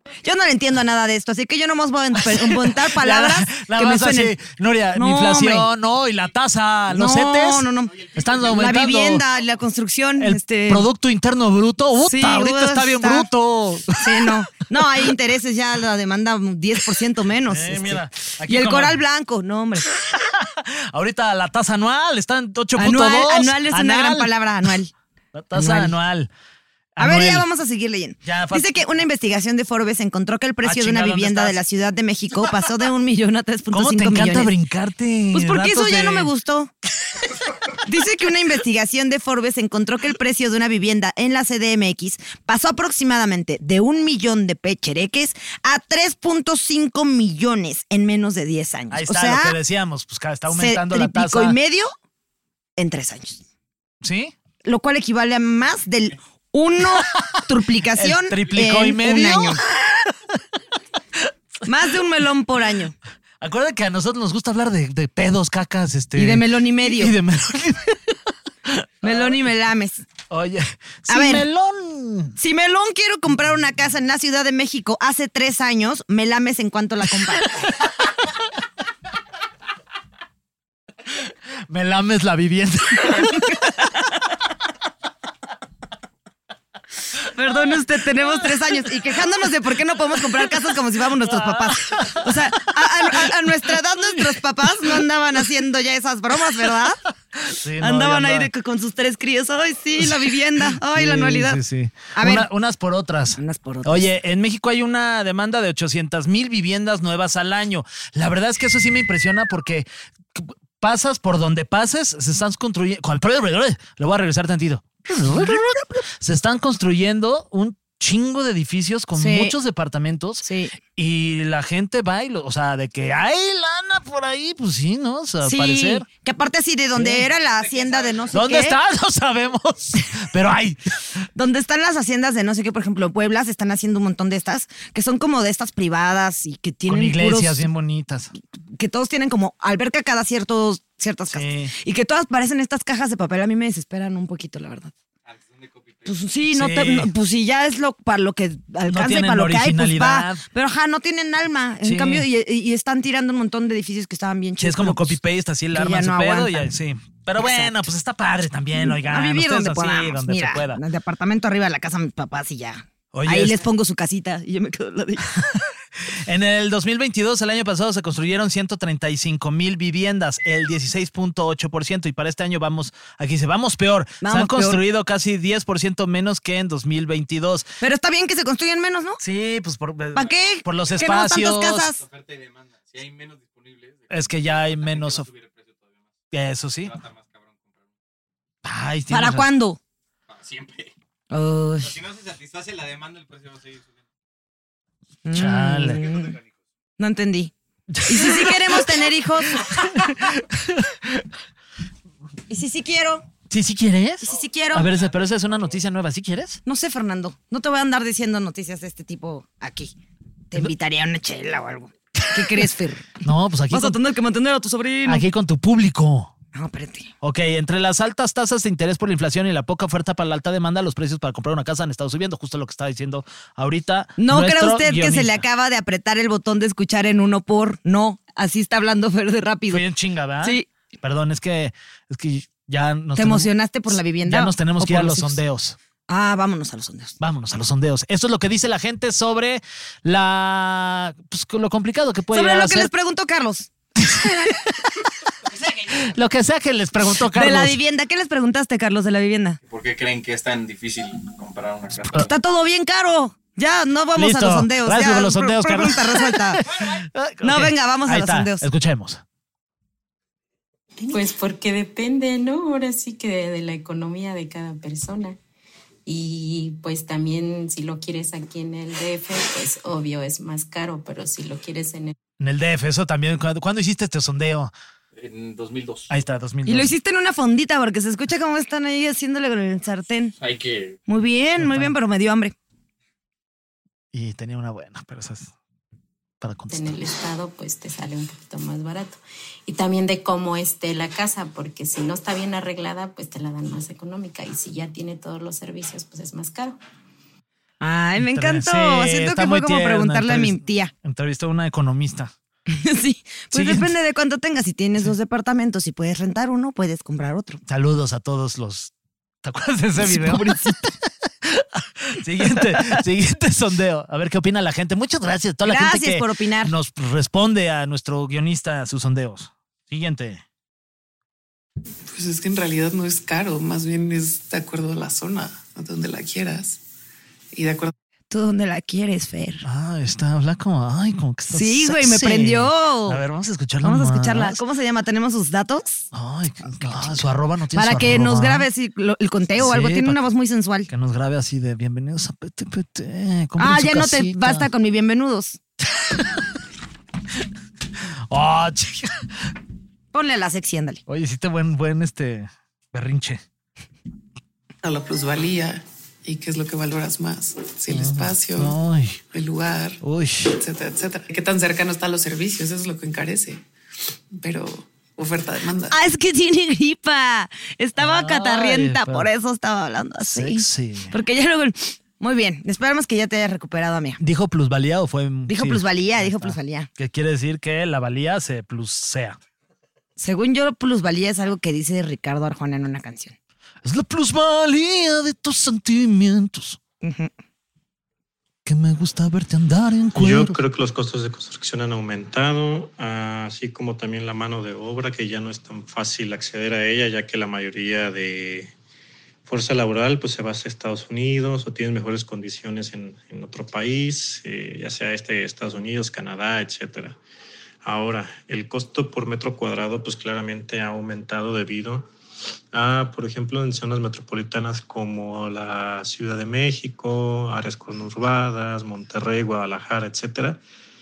Yo no le entiendo a nada de esto, así que yo nomás voy a inv- inventar palabras la, que me vas así, suenen. Nuria, No, inflación, hombre. no, y la tasa, los No, CETES. no, no. Están La aumentando. vivienda, la construcción, El este Producto Interno Bruto, puta, Sí, ahorita uh, está bien está- bruto. Sí, no. No, hay intereses ya, la demanda un 10% menos. Eh, este. mira, aquí y el como- coral blanco, no, hombre. Ahorita la tasa anual está en 8.2. Anual, anual es una Anual. gran palabra, anual. La tasa anual. A ver, Anuel. ya vamos a seguir leyendo. Ya, fa- Dice que una investigación de Forbes encontró que el precio Ah, de chinga, una ¿dónde vivienda de estás? la Ciudad de México pasó de un millón a 3.5 ¿Cómo millones. te encanta brincarte? Pues porque eso datos ya de- no me gustó. Dice que una investigación de Forbes encontró que el precio de una vivienda en la CDMX pasó aproximadamente de un millón de pechereques a 3.5 millones en menos de 10 años. Ahí o está sea, lo que decíamos, pues cada- está se aumentando la triplicó tasa. y medio en 3 años. ¿Sí? Lo cual equivale a más del 1 triplicación El triplicó en y medio. un año. Más de un melón por año. Acuérdate que a nosotros nos gusta hablar de, de pedos, cacas, este. Y de melón y medio. Y de melón. Melón y melames. Oye, A sí, ver. melón. Si Melón quiero comprar una casa en la Ciudad de México hace tres años, me lames en cuanto la compra. Me lames la vivienda. Perdón usted, tenemos tres años y quejándonos de por qué no podemos comprar casas como si fuéramos nuestros papás. O sea, a, a- a- a nuestra edad nuestros papás no andaban haciendo ya esas bromas, ¿verdad? Sí, no, Andaban ya ahí no. de que con sus tres críos. Ay, sí, la vivienda. Ay, la Sí, anualidad. Sí, sí. A ver. Una- unas por otras. Unas por otras. Oye, en México hay una demanda de 800 mil viviendas nuevas al año. La verdad es que eso sí me impresiona porque c- pasas por donde pases, se están construyendo. Lo voy a regresar tantito. Se están construyendo un chingo de edificios con Sí. muchos departamentos Sí. y la gente va y lo, o sea, de que hay lana por ahí, pues sí, ¿no? O sea, al parecer. que aparte así de donde era la hacienda de no sé ¿Dónde qué. está? No sabemos, pero hay. Donde están las haciendas de no sé qué, por ejemplo, en Puebla se están haciendo un montón de estas, que son como de estas privadas y que tienen Con iglesias puros- bien bonitas. que todos tienen como alberca cada ciertos ciertas Sí. casas y que todas parecen estas cajas de papel a mí me desesperan un poquito la verdad pues sí, no Sí. te- no, pues si ya es lo para lo que alcanza y tienen para lo que hay, pues va. originalidad. Pero ajá, no tienen alma. En Sí. cambio, y, y- y están tirando un montón de edificios que estaban bien Sí, chidos. es como pero, copy pues, paste, así el que arma ya su no pedo y aguantan. Mm, ahí, sí. Pero bueno, pues está padre también, oigan. A vivir ustedes donde así, podamos, donde mira, se pueda. de apartamento arriba de la casa de mis papás y ya. Oye, Ahí este- les pongo su casita y yo me quedo en la de ellos. En el 2022, el año pasado, se construyeron 135 mil viviendas, el 16.8%. Y para este año vamos, aquí se vamos peor. se Vamos han peor. construido casi 10% menos que en 2022. Pero está bien que se construyan menos, ¿no? Sí, pues por, ¿Para qué? por los Que no tantas espacios. casas. Oferta y demanda. Si hay menos disponibles, Es que ya hay menos. va a of- subir el precio todavía más. Eso sí. Va a estar más cabrón comprar uno. Ay, tienes ¿Para razón. cuándo? Ah, siempre. Uy, Si no se satisface la demanda, el precio va a seguir subiendo. Chale. mm, No entendí. ¿Y si sí queremos tener hijos? ¿Y si sí quiero? Sí, sí quieres. ¿Y si sí quiero? A ver, esa- pero esa es una noticia nueva. ¿Sí quieres? No sé, Fernando. No te voy a andar diciendo noticias de este tipo aquí. Te invitaría a una chela o algo. ¿Qué crees, Fer? No, pues aquí. Vas a con- tener que mantener a tu sobrino. Aquí con tu público. No, espérate. Ok, entre las altas tasas de interés por la inflación y la poca oferta para la alta demanda, los precios para comprar una casa han estado subiendo, justo lo que estaba diciendo ahorita. No nuestro crea usted que se le guionista. acaba de apretar el botón de escuchar en uno por. No, así está hablando Fer de rápido. Fui en chinga, ¿verdad? Sí. Perdón, es que, es que ya nos. ¿Te tenemos- emocionaste por la vivienda? Ya nos tenemos o que ir a por los hijos? sondeos. Ah, vámonos a los sondeos. Vámonos a los sondeos. Esto es lo que dice la gente sobre la. Pues, lo complicado que puede Sobre llegar lo a que ser. les preguntó Carlos. O sea, que Lo que sea que les preguntó De Carlos. la vivienda. ¿Qué les preguntaste, Carlos, de la vivienda? ¿Por qué creen que es tan difícil comprar una casa? Está todo bien caro. Ya, no vamos Ah. Listo. a los sondeos. Gracias ya, por los pr- sondeos, pregunta Carlos. resuelta. No, Ah, Ok, venga, vamos a ahí los está, sondeos. Escuchemos. Pues porque depende, ¿no? Ahora sí que de, de la economía de cada persona. Y pues también si lo quieres aquí en el DF, pues obvio es más caro, pero si lo quieres en el... En el DF, eso también. ¿Cuándo, cuándo hiciste este sondeo? En 2002. Ahí está, 2000. Y lo hiciste en una fondita porque se escucha cómo están ahí haciéndole con el sartén. Hay que. Muy bien, muy bien, pero me dio hambre. Y tenía una buena, pero esa es para en contestar. el estado, pues te sale un poquito más barato. Y también de cómo esté la casa, porque si no está bien arreglada, pues te la dan más económica. Y si ya tiene todos los servicios, pues es más caro. Ay, me encantó. Sí, Siento está que muy fue como tierna, preguntarle a mi entrevista. tía. Entrevistó a una economista. sí, pues Siguiente. depende de cuánto tengas. Si tienes dos departamentos y puedes rentar uno, puedes comprar otro. Saludos a todos los. ¿Te acuerdas de ese video? siguiente, siguiente sondeo. A ver qué opina la gente. Muchas gracias. Toda la gente Gracias que por opinar. nos responde a nuestro guionista a sus sondeos. Siguiente. Pues es que en realidad no es caro, más bien es de acuerdo a la zona, a donde la quieras. Y de acuerdo Tú donde la quieres, Fer. Ah, está, habla como, ay, como que está Sí, güey, me sexy. prendió. A ver, vamos a escucharla. Vamos a más. escucharla. ¿Cómo se llama? ¿Tenemos sus datos? Ay, qué- ah, su arroba no tiene Para su que arroba. nos grabe si lo- el conteo o algo. Sí, Tiene pa- una voz muy sensual. Que nos grabe así de bienvenidos a PTPT. Ah, ya no te basta con mi bienvenidos. Oh, chica. Ponle a la sexy, ándale. Oye, hiciste buen, buen este berrinche. a la plusvalía y qué es lo que valoras más, si el espacio, Ay, el lugar, uy. etcétera, etcétera. Qué tan cercano están los servicios, eso es lo que encarece. Pero oferta-demanda. Ah, es que tiene gripa. Estaba Ay, catarrienta, pero- por eso estaba hablando así. Sexy. Porque ya luego. el- Muy bien, esperamos que ya te hayas recuperado, amiga. ¿Dijo plusvalía o fue.? Dijo sí. plusvalía, Ahí dijo está. plusvalía. Que quiere decir que la valía se plussea. Según yo, plusvalía es algo que dice Ricardo Arjona en una canción. Es la plusvalía de tus sentimientos. Ujú. Que me gusta verte andar en cuero. Yo creo que los costos de construcción han aumentado, así como también la mano de obra, que ya no es tan fácil acceder a ella, ya que la mayoría de fuerza laboral pues, se va hacia Estados Unidos o tienes mejores condiciones en, en otro país, eh, ya sea este Estados Unidos, Canadá, etcétera. Ahora, el costo por metro cuadrado pues claramente ha aumentado debido a, Ah, por ejemplo, en zonas metropolitanas como la Ciudad de México, áreas conurbadas, Monterrey, Guadalajara, etcétera,